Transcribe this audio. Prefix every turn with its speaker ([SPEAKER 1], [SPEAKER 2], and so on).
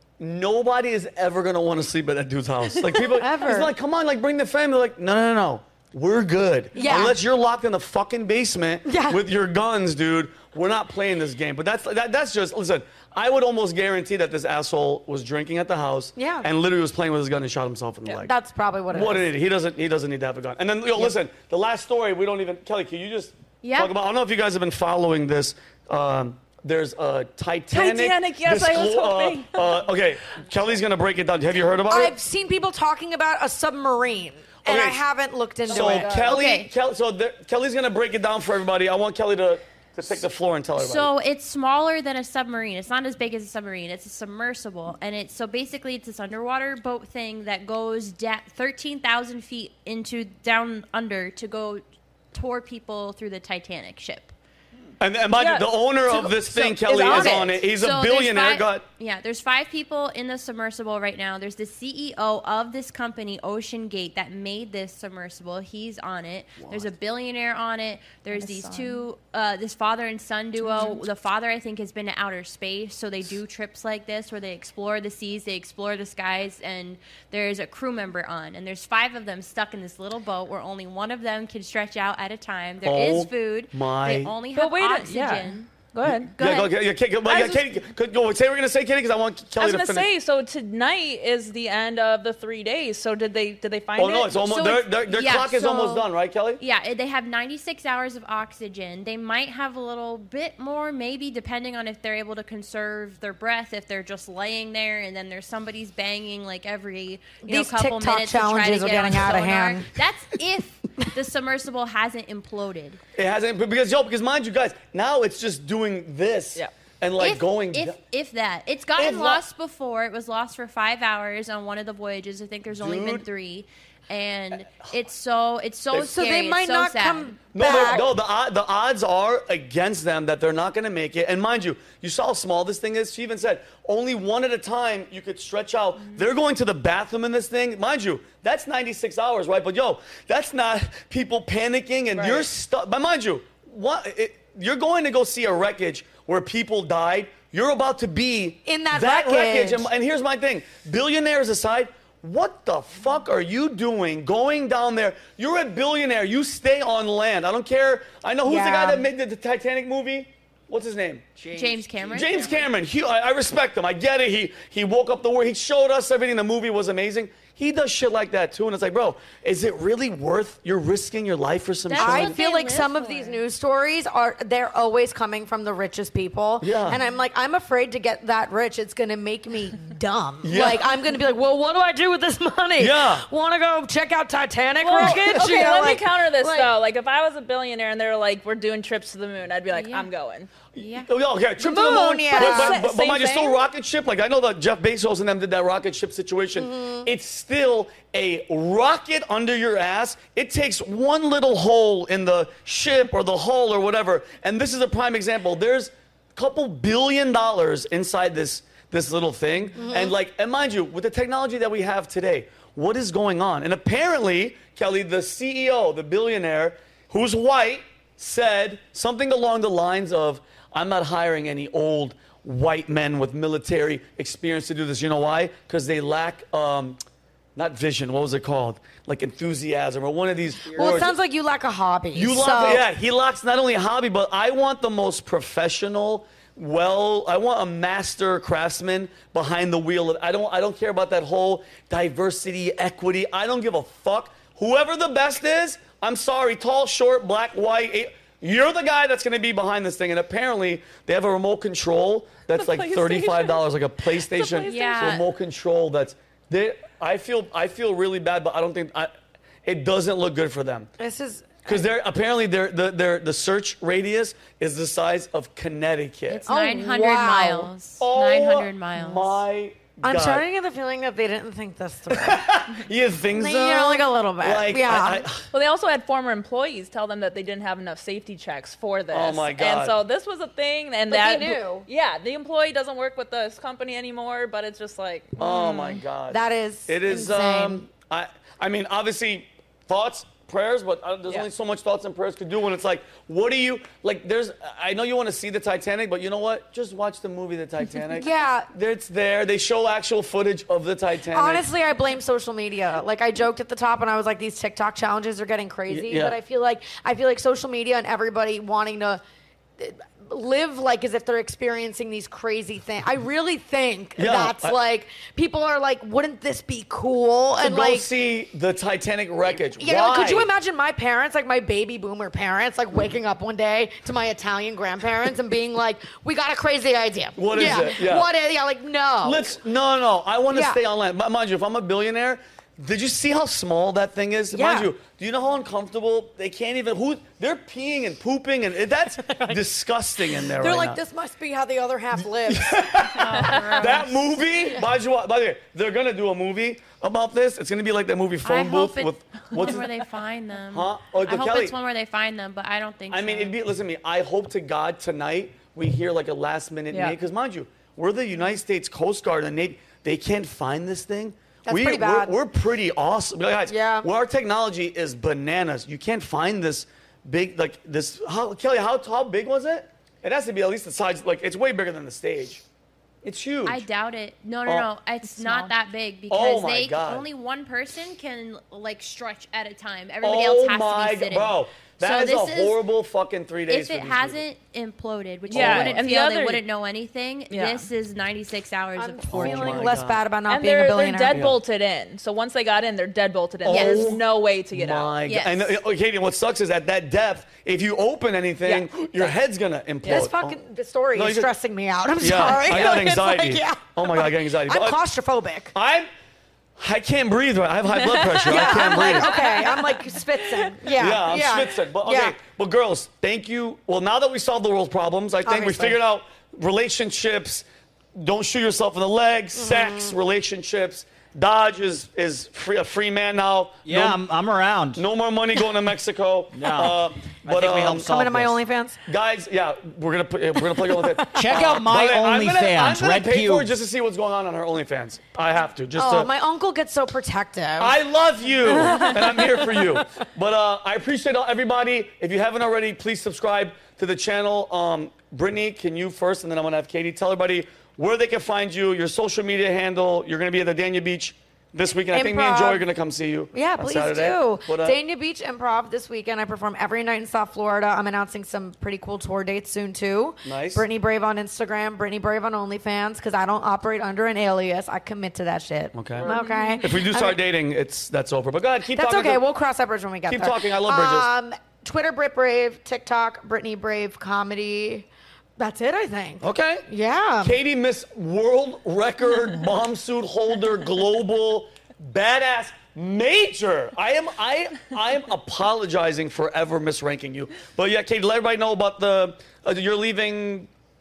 [SPEAKER 1] Nobody is ever gonna want to sleep at that dude's house. Like people,
[SPEAKER 2] Ever.
[SPEAKER 1] It's like, come on, like bring the family. Like, no, no, no, we're good.
[SPEAKER 2] Yeah.
[SPEAKER 1] Unless you're locked in the fucking basement
[SPEAKER 2] Yeah.
[SPEAKER 1] with your guns, dude. We're not playing this game. But that's that, that's just listen. I would almost guarantee that this asshole was drinking at the house.
[SPEAKER 2] Yeah.
[SPEAKER 1] And literally was playing with his gun and shot himself in the leg.
[SPEAKER 2] That's probably what it
[SPEAKER 1] What
[SPEAKER 2] is.
[SPEAKER 1] an idiot. He doesn't he doesn't need to have a gun. And then yo, listen, the last story we don't even Kelly, can you just
[SPEAKER 3] Yeah.
[SPEAKER 1] talk about I don't know if you guys have been following this. Um, there's a Titanic.
[SPEAKER 4] Titanic, yes, I was
[SPEAKER 1] disclo- uh,
[SPEAKER 4] hoping.
[SPEAKER 1] Uh, okay, Kelly's gonna break it down. Have you heard about
[SPEAKER 2] I've
[SPEAKER 1] it?
[SPEAKER 2] seen people talking about a submarine, and
[SPEAKER 1] Okay.
[SPEAKER 2] I haven't looked into
[SPEAKER 1] So
[SPEAKER 2] it.
[SPEAKER 1] Kelly,
[SPEAKER 3] Okay.
[SPEAKER 1] Kelly so there, Kelly's gonna break it down for everybody. I want Kelly to, to take the floor and tell everybody.
[SPEAKER 3] So it's smaller than a submarine. It's not as big as a submarine. It's a submersible, and it's so basically it's this underwater boat thing that goes da- thirteen thousand feet into down under to go tour people through the Titanic ship.
[SPEAKER 1] and, and mind
[SPEAKER 4] Yeah,
[SPEAKER 1] you, the owner
[SPEAKER 4] so-
[SPEAKER 1] of this
[SPEAKER 4] so
[SPEAKER 1] thing,
[SPEAKER 4] is
[SPEAKER 1] Kelly,
[SPEAKER 4] on
[SPEAKER 1] is
[SPEAKER 4] it.
[SPEAKER 1] on it. He's
[SPEAKER 3] So
[SPEAKER 1] a
[SPEAKER 3] there's
[SPEAKER 1] billionaire.
[SPEAKER 3] five-
[SPEAKER 1] Got
[SPEAKER 3] Yeah, there's five people in the submersible right now. There's the CEO of this company, Ocean Gate, that made this submersible. He's on it. There's a billionaire on it. There's these two, uh, this father and son duo. The father, I think, has been to outer space, so they do trips like this where they explore the seas, they explore the skies, and there's a crew member on. And there's five of them stuck in this little boat where only one of them can stretch out at a time. There
[SPEAKER 1] Oh
[SPEAKER 3] is food.
[SPEAKER 1] my-
[SPEAKER 3] They only
[SPEAKER 4] But
[SPEAKER 3] have
[SPEAKER 4] wait,
[SPEAKER 3] oxygen.
[SPEAKER 4] yeah. Go ahead.
[SPEAKER 3] Go
[SPEAKER 1] yeah,
[SPEAKER 3] ahead.
[SPEAKER 1] go, yeah, Katie, go,
[SPEAKER 4] I
[SPEAKER 1] yeah,
[SPEAKER 4] was
[SPEAKER 1] Katie, go, go, say what we're gonna say, Katie, because I want
[SPEAKER 4] I
[SPEAKER 1] Kelly
[SPEAKER 4] was
[SPEAKER 1] to
[SPEAKER 4] gonna
[SPEAKER 1] finish.
[SPEAKER 4] say, so tonight is the end of the three days. So did they did they find
[SPEAKER 1] oh
[SPEAKER 4] it?
[SPEAKER 1] no, it's almost
[SPEAKER 3] So
[SPEAKER 1] their,
[SPEAKER 3] it's-
[SPEAKER 1] their, their
[SPEAKER 3] yeah,
[SPEAKER 1] clock is
[SPEAKER 3] so-
[SPEAKER 1] almost done, right, Kelly?
[SPEAKER 3] Yeah, it- they have 96 hours of oxygen. They might have a little bit more, maybe, depending on if they're able to conserve their breath, if they're just laying there and then there's somebody's banging like every you
[SPEAKER 2] These
[SPEAKER 3] know, couple
[SPEAKER 2] TikTok
[SPEAKER 3] minutes. to try to
[SPEAKER 2] challenges are
[SPEAKER 3] get on
[SPEAKER 2] getting outta
[SPEAKER 3] sonar.
[SPEAKER 2] hand.
[SPEAKER 3] That's if the submersible hasn't imploded.
[SPEAKER 1] It hasn't but because yo, because mind you guys, now it's just doing this
[SPEAKER 4] Yeah.
[SPEAKER 1] and like
[SPEAKER 3] if,
[SPEAKER 1] going.
[SPEAKER 3] if,
[SPEAKER 1] th-
[SPEAKER 3] if that it's gotten
[SPEAKER 1] If lo-
[SPEAKER 3] lost before it was lost for five hours on one of the voyages i think there's only been
[SPEAKER 1] Dude.
[SPEAKER 3] three and it's so it's so
[SPEAKER 2] so
[SPEAKER 3] scary,
[SPEAKER 2] they
[SPEAKER 3] it's
[SPEAKER 2] might
[SPEAKER 3] so
[SPEAKER 2] not
[SPEAKER 3] sad.
[SPEAKER 2] come
[SPEAKER 1] no,
[SPEAKER 2] back.
[SPEAKER 1] they're- no, the od- the odds are against them that they're not going to make it. And mind you, you saw how small this thing is. She even said only one at a time you could stretch out.
[SPEAKER 2] Mm-hmm.
[SPEAKER 1] They're going to the bathroom in this thing, mind you. That's 96 hours, right? But yo, that's not people panicking and you're
[SPEAKER 4] Right.
[SPEAKER 1] stuck. But mind you, what it, you're going to go see a wreckage where people died. You're about to be
[SPEAKER 2] In that
[SPEAKER 1] wreckage.
[SPEAKER 2] wreckage.
[SPEAKER 1] And, and here's my thing billionaires aside, what the fuck are you doing going down there? You're a billionaire. You stay on land. I don't care. I know who's the guy
[SPEAKER 2] Yeah.
[SPEAKER 1] that made the, the Titanic movie? What's his name?
[SPEAKER 3] james cameron
[SPEAKER 1] James Cameron. He, I, I respect him. I get it. He he woke up the world. He showed us everything. The movie was amazing. He does shit like that too. And it's like, bro, is it really worth you're risking your life for some
[SPEAKER 3] That's
[SPEAKER 1] shit?
[SPEAKER 3] what
[SPEAKER 1] like
[SPEAKER 2] I
[SPEAKER 1] that?
[SPEAKER 3] they
[SPEAKER 2] feel like
[SPEAKER 3] live
[SPEAKER 2] some of
[SPEAKER 3] for.
[SPEAKER 2] these news stories are they're always coming from the richest people.
[SPEAKER 1] Yeah.
[SPEAKER 2] And I'm like, I'm afraid to get that rich. It's gonna make me dumb.
[SPEAKER 1] Yeah.
[SPEAKER 2] Like I'm gonna be like, Well, what do I do with this money?
[SPEAKER 1] Yeah.
[SPEAKER 2] Wanna go check out Titanic
[SPEAKER 4] Well,
[SPEAKER 2] wreckage?
[SPEAKER 4] okay,
[SPEAKER 2] You know,
[SPEAKER 4] let
[SPEAKER 2] like-
[SPEAKER 4] me counter this
[SPEAKER 2] like-
[SPEAKER 4] though. Like, if I was a billionaire and they were like, "We're doing trips to the moon," I'd be like,
[SPEAKER 3] Yeah.
[SPEAKER 4] "I'm going."
[SPEAKER 3] yeah
[SPEAKER 1] Oh, yeah, okay, trip to the
[SPEAKER 2] Moon,
[SPEAKER 1] moon.
[SPEAKER 2] yeah.
[SPEAKER 1] But, but,
[SPEAKER 4] Same-
[SPEAKER 1] but, but
[SPEAKER 4] same
[SPEAKER 1] mind you, still
[SPEAKER 4] thing?
[SPEAKER 1] rocket ship. Like I know that Jeff Bezos and them did that rocket ship situation.
[SPEAKER 4] Mm-hmm.
[SPEAKER 1] It's still a rocket under your ass. It takes one little hole in the ship or the hull or whatever. And this is a prime example. There's a couple billion dollars inside this this little thing.
[SPEAKER 4] Mm-hmm.
[SPEAKER 1] And like, and mind you, with the technology that we have today, what is going on? And apparently, Kelly, the CEO, the billionaire, who's white said something along the lines of, I'm not hiring any old white men with military experience to do this. You know why? Because they lack, um, not vision, what was it called? Like enthusiasm or one of these.
[SPEAKER 2] Well, it
[SPEAKER 1] words.
[SPEAKER 2] sounds like you lack a hobby.
[SPEAKER 1] You
[SPEAKER 2] so.
[SPEAKER 1] lock, yeah, he locks not only a hobby, but I want the most professional well. I want a master craftsman behind the wheel. Of, I don't. I don't care about that whole diversity, equity. I don't give a fuck. Whoever the best is, I'm sorry. Tall, short, black, white. eh, You're the guy that's going to be behind this thing. And apparently, they have a remote control that's
[SPEAKER 4] The
[SPEAKER 1] like thirty-five dollars, like a PlayStation,
[SPEAKER 4] PlayStation.
[SPEAKER 3] Yeah.
[SPEAKER 1] remote control. That's. They, I feel. I feel really bad, but I don't think. I, it doesn't look good for them.
[SPEAKER 2] This is
[SPEAKER 1] Because they're apparently their the their the search radius is the size of Connecticut.
[SPEAKER 3] It's
[SPEAKER 2] Oh,
[SPEAKER 3] 900
[SPEAKER 2] wow.
[SPEAKER 3] miles.
[SPEAKER 1] Oh
[SPEAKER 3] 900 miles.
[SPEAKER 1] My
[SPEAKER 2] I'm
[SPEAKER 1] God.
[SPEAKER 2] starting to get the feeling that they didn't think this through.
[SPEAKER 1] You think so?
[SPEAKER 2] Like, you know, like a little bit.
[SPEAKER 1] Like,
[SPEAKER 2] Yeah.
[SPEAKER 1] I- I-
[SPEAKER 4] Well, they also had former employees tell them that they didn't have enough safety checks for this.
[SPEAKER 1] Oh, my God.
[SPEAKER 4] And so this was a thing, and
[SPEAKER 2] But
[SPEAKER 4] that
[SPEAKER 2] they knew.
[SPEAKER 4] Yeah, the employee doesn't work with this company anymore, but it's just like
[SPEAKER 1] oh my God.
[SPEAKER 2] Hmm. that is
[SPEAKER 1] It is.
[SPEAKER 2] insane.
[SPEAKER 1] Um. I. I mean, obviously, thoughts, prayers, but uh, there's
[SPEAKER 4] Yeah.
[SPEAKER 1] only so much thoughts and prayers could do when it's like, what do you like? There's. I know you want to see the Titanic, but you know what? Just watch the movie The Titanic.
[SPEAKER 2] Yeah.
[SPEAKER 1] It's there. They show actual footage of the Titanic.
[SPEAKER 2] Honestly, I blame social media. Like I joked at the top, and I was like, "These TikTok challenges are getting crazy."
[SPEAKER 1] Y- yeah.
[SPEAKER 2] But I feel like I feel like social media and everybody wanting to eh, live like as if they're experiencing these crazy things. I really think
[SPEAKER 1] Yeah,
[SPEAKER 2] that's
[SPEAKER 1] I-
[SPEAKER 2] like people are like, "Wouldn't this be cool?"
[SPEAKER 1] To
[SPEAKER 2] And
[SPEAKER 1] go
[SPEAKER 2] like,
[SPEAKER 1] see the Titanic wreckage.
[SPEAKER 2] you know, could you
[SPEAKER 1] Why?
[SPEAKER 2] imagine my parents, like my baby boomer parents, like waking up one day to my Italian grandparents and being like, "We got a crazy idea.
[SPEAKER 1] What is
[SPEAKER 2] yeah.
[SPEAKER 1] it? Yeah.
[SPEAKER 2] What is? Yeah, like no.
[SPEAKER 1] Let's no, no. I want to
[SPEAKER 2] Yeah.
[SPEAKER 1] stay on land. But mind you, if I'm a billionaire, did you see how small that thing is? Mind
[SPEAKER 2] Yeah.
[SPEAKER 1] you, do you know how uncomfortable they can't even? Who they're peeing and pooping and that's disgusting in there.
[SPEAKER 2] They're
[SPEAKER 1] right
[SPEAKER 2] like,
[SPEAKER 1] now.
[SPEAKER 2] "This must be how the other half lives."
[SPEAKER 1] That movie, by the way, by the way, they're gonna do a movie about this. It's gonna be like that movie
[SPEAKER 3] I
[SPEAKER 1] Phone
[SPEAKER 3] hope
[SPEAKER 1] Booth
[SPEAKER 3] it's
[SPEAKER 1] with what's
[SPEAKER 3] one where
[SPEAKER 1] his-
[SPEAKER 3] they find them.
[SPEAKER 1] Huh? Oh,
[SPEAKER 3] I hope
[SPEAKER 1] Kelly.
[SPEAKER 3] it's one where they find them, but I don't think
[SPEAKER 1] I
[SPEAKER 3] so.
[SPEAKER 1] mean, it'd be listen to me. I hope to God tonight we hear like a last minute
[SPEAKER 4] Yeah.
[SPEAKER 1] because mind you, we're the United States Coast Guard, and they they can't find this thing.
[SPEAKER 2] That's
[SPEAKER 1] we,
[SPEAKER 2] pretty bad.
[SPEAKER 1] We're, we're pretty awesome, guys.
[SPEAKER 2] Yeah.
[SPEAKER 1] Well, our technology is bananas. You can't find this big like this. How, Kelly, how how big was it? It has to be at least the size. Like it's way bigger than the stage. It's huge.
[SPEAKER 3] I doubt it. No, no,
[SPEAKER 1] Oh.
[SPEAKER 3] no. It's,
[SPEAKER 5] small.
[SPEAKER 3] not that big because
[SPEAKER 1] Oh my
[SPEAKER 3] they
[SPEAKER 1] God.
[SPEAKER 3] only one person can like stretch at a time.
[SPEAKER 1] Oh
[SPEAKER 3] Everybody else has
[SPEAKER 1] my
[SPEAKER 3] to be sitting.
[SPEAKER 1] bro, that is
[SPEAKER 3] so
[SPEAKER 1] a
[SPEAKER 3] this
[SPEAKER 1] horrible fucking three days.
[SPEAKER 3] If
[SPEAKER 1] for
[SPEAKER 3] it
[SPEAKER 1] these people.
[SPEAKER 3] hasn't imploded, which
[SPEAKER 4] Yeah,
[SPEAKER 3] they wouldn't
[SPEAKER 4] and the
[SPEAKER 3] feel,
[SPEAKER 4] other-
[SPEAKER 3] they wouldn't know anything.
[SPEAKER 4] Yeah.
[SPEAKER 3] This is 96 hours
[SPEAKER 2] I'm
[SPEAKER 3] of torture.
[SPEAKER 1] Oh my
[SPEAKER 2] feeling less
[SPEAKER 1] God.
[SPEAKER 2] bad about not
[SPEAKER 4] and
[SPEAKER 2] being a
[SPEAKER 4] they're, they're
[SPEAKER 2] billionaire.
[SPEAKER 4] deadbolted in. So once they got in, they're deadbolted in.
[SPEAKER 3] Yes.
[SPEAKER 4] There's no way to get out.
[SPEAKER 1] My God.
[SPEAKER 3] Yes.
[SPEAKER 1] And uh, oh, Katie, what sucks is at that depth, if you open anything,
[SPEAKER 4] Yeah.
[SPEAKER 1] your head's gonna implode.
[SPEAKER 2] This fucking the story
[SPEAKER 1] No,
[SPEAKER 2] is
[SPEAKER 1] you-
[SPEAKER 2] stressing me out. I'm
[SPEAKER 1] Yeah,
[SPEAKER 2] sorry.
[SPEAKER 1] I got
[SPEAKER 2] Like, it's
[SPEAKER 1] anxiety.
[SPEAKER 2] like, yeah.
[SPEAKER 1] Oh my God, I got anxiety.
[SPEAKER 2] I'm
[SPEAKER 1] But I-
[SPEAKER 2] claustrophobic.
[SPEAKER 1] I'm, I can't breathe. Right, I have high blood pressure. I can't
[SPEAKER 2] I'm
[SPEAKER 1] breathe.
[SPEAKER 2] like, okay, I'm like spitzing. Yeah,
[SPEAKER 1] Yeah, I'm schwitzing. But okay,
[SPEAKER 2] Yeah.
[SPEAKER 1] but girls, thank you. Well, now that we solved the world's problems, I think we
[SPEAKER 2] Obviously.
[SPEAKER 1] figured out relationships. Don't shoot yourself in the leg.
[SPEAKER 2] Mm-hmm.
[SPEAKER 1] Sex, relationships. Dodge is is free, a free man now.
[SPEAKER 6] Yeah,
[SPEAKER 1] no,
[SPEAKER 6] I'm, I'm around.
[SPEAKER 1] no more money going to Mexico.
[SPEAKER 6] No.
[SPEAKER 1] Uh,
[SPEAKER 6] I think we
[SPEAKER 1] um,
[SPEAKER 6] helped solve
[SPEAKER 2] Coming to my
[SPEAKER 6] this.
[SPEAKER 2] OnlyFans.
[SPEAKER 1] Guys, yeah, we're gonna put, we're gonna plug it with it.
[SPEAKER 6] Check out
[SPEAKER 1] By
[SPEAKER 6] my
[SPEAKER 1] the way, I'm gonna- I'm
[SPEAKER 6] OnlyFans,
[SPEAKER 1] gonna
[SPEAKER 6] Red
[SPEAKER 1] pay for it
[SPEAKER 6] Cube.
[SPEAKER 1] just to see what's going on on her OnlyFans. I have to just.
[SPEAKER 2] Oh,
[SPEAKER 1] to,
[SPEAKER 2] my uncle gets so protective.
[SPEAKER 1] I love you, and I'm here for you. But uh, I appreciate all- everybody. If you haven't already, please subscribe to the channel. Um, Brittany, can you first, and then I'm gonna have Katie tell everybody where they can find you, your social media handle. You're gonna be at the Dania Beach this weekend. I think me and Joy
[SPEAKER 2] Improv.
[SPEAKER 1] are gonna come see you.
[SPEAKER 2] Yeah,
[SPEAKER 1] on
[SPEAKER 2] please
[SPEAKER 1] Saturday.
[SPEAKER 2] do.
[SPEAKER 1] What, uh,
[SPEAKER 2] Dania Beach Improv this weekend. I perform every night in South Florida. I'm announcing some pretty cool tour dates soon too.
[SPEAKER 1] Nice.
[SPEAKER 2] Brittany Brave on Instagram, Brittany Brave on OnlyFans, because I don't operate under an alias. I commit to that shit.
[SPEAKER 1] Okay.
[SPEAKER 2] Okay.
[SPEAKER 1] if we do start dating, it's that's over. But go ahead, keep
[SPEAKER 2] That's
[SPEAKER 1] talking.
[SPEAKER 2] okay.
[SPEAKER 1] to-
[SPEAKER 2] we'll cross that bridge when we get
[SPEAKER 1] Keep
[SPEAKER 2] there.
[SPEAKER 1] talking. I love bridges.
[SPEAKER 2] Um, Twitter Brit Brave, TikTok Brittany Brave comedy. That's it, I think.
[SPEAKER 1] Okay.
[SPEAKER 2] Yeah.
[SPEAKER 1] Katie Miss World Record bomb suit holder global badass major. I am I I am apologizing for ever misranking you. But yeah, Katie, let everybody know about the uh, you're leaving.